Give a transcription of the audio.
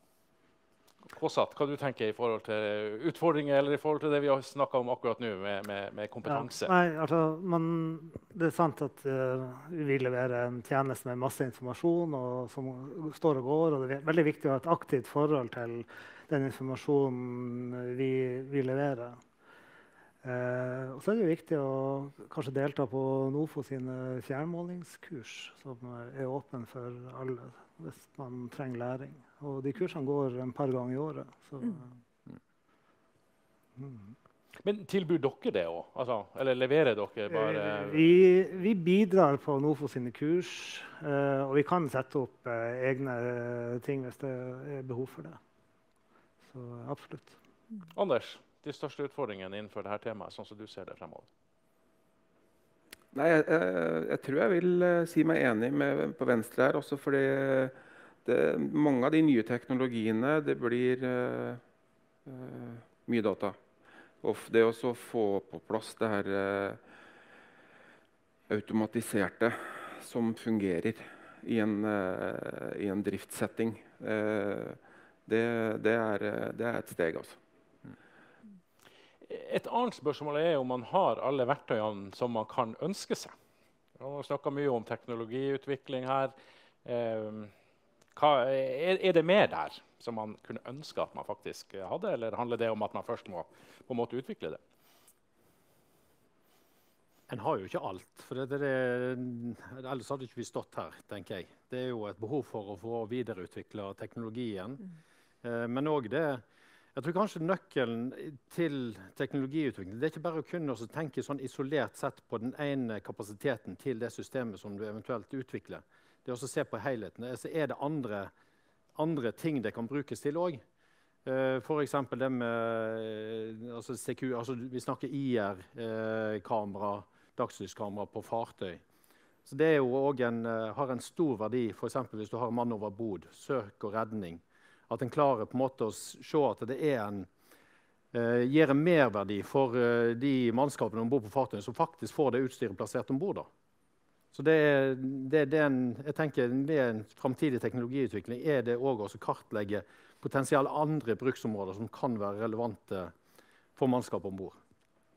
Kåssat, hva du tenker i forhold til utfordringer eller i forhold til det vi har snakka om akkurat nå, med, med, med kompetanse? Ja, nei, altså, man, det er sant at uh, vi leverer en tjeneste med masse informasjon og, som står og går. og Det er veldig viktig å ha et aktivt forhold til den informasjonen vi vi leverer. Eh, og så er det viktig å kanskje delta på NOFO sine fjernmålingskurs, som er åpne for alle hvis man trenger læring. Og de kursene går en par ganger i året. Så, mm. Mm. Men tilbyr dere det òg? Altså, eller leverer dere bare eh, vi, vi, bidrar på NOFO sine kurs. Eh, og vi kan sette opp eh, egne ting hvis det er behov for det. Så absolutt. Anders? De største utfordringene innenfor dette temaet, sånn som du ser det fremover? Nei, jeg, jeg, jeg, tror jeg vil uh, si meg enig med, på Venstre her. Også fordi det, mange av de nye teknologiene det blir uh, uh, mye data. Og det å få på plass det her automatiserte som fungerer i en, i en driftssetting, det, det, er, det er et steg, altså. Et annet spørsmål er om man har alle verktøyene som man kan ønske seg. Vi har snakka mye om teknologiutvikling her. Eh, hva, er, det mer der som man kunne ønske at man faktisk hadde, eller handler det om at man først må på en måte utvikle det? En har jo ikke alt. for det, det, Ellers hadde ikke vi stått her. tenker jeg. Det er jo et behov for å få videreutvikla teknologien. Mm. Eh, men òg det jeg tror kanskje nøkkelen til teknologiutvikling det er ikke bare å kunne tenke sånn isolert sett på den ene kapasiteten til det systemet som du eventuelt utvikler. Det er å se på helheten. Så er det andre, andre ting det kan brukes til òg. Eh, F.eks. det med altså, CQ, altså, Vi snakker IR-kamera, eh, dagslyskamera på fartøy. Så Det en, har en stor verdi f.eks. hvis du har mann over bod, søk og redning at en klarer på en måte å se at det er en, uh, gir en merverdi for uh, de mannskapene om bord på fartøyet som faktisk får det utstyret plassert om bord. Så det, det, det en, jeg tenker Med en framtidig teknologiutvikling er det òg å kartlegge potensielle andre bruksområder som kan være relevante for mannskapet om bord.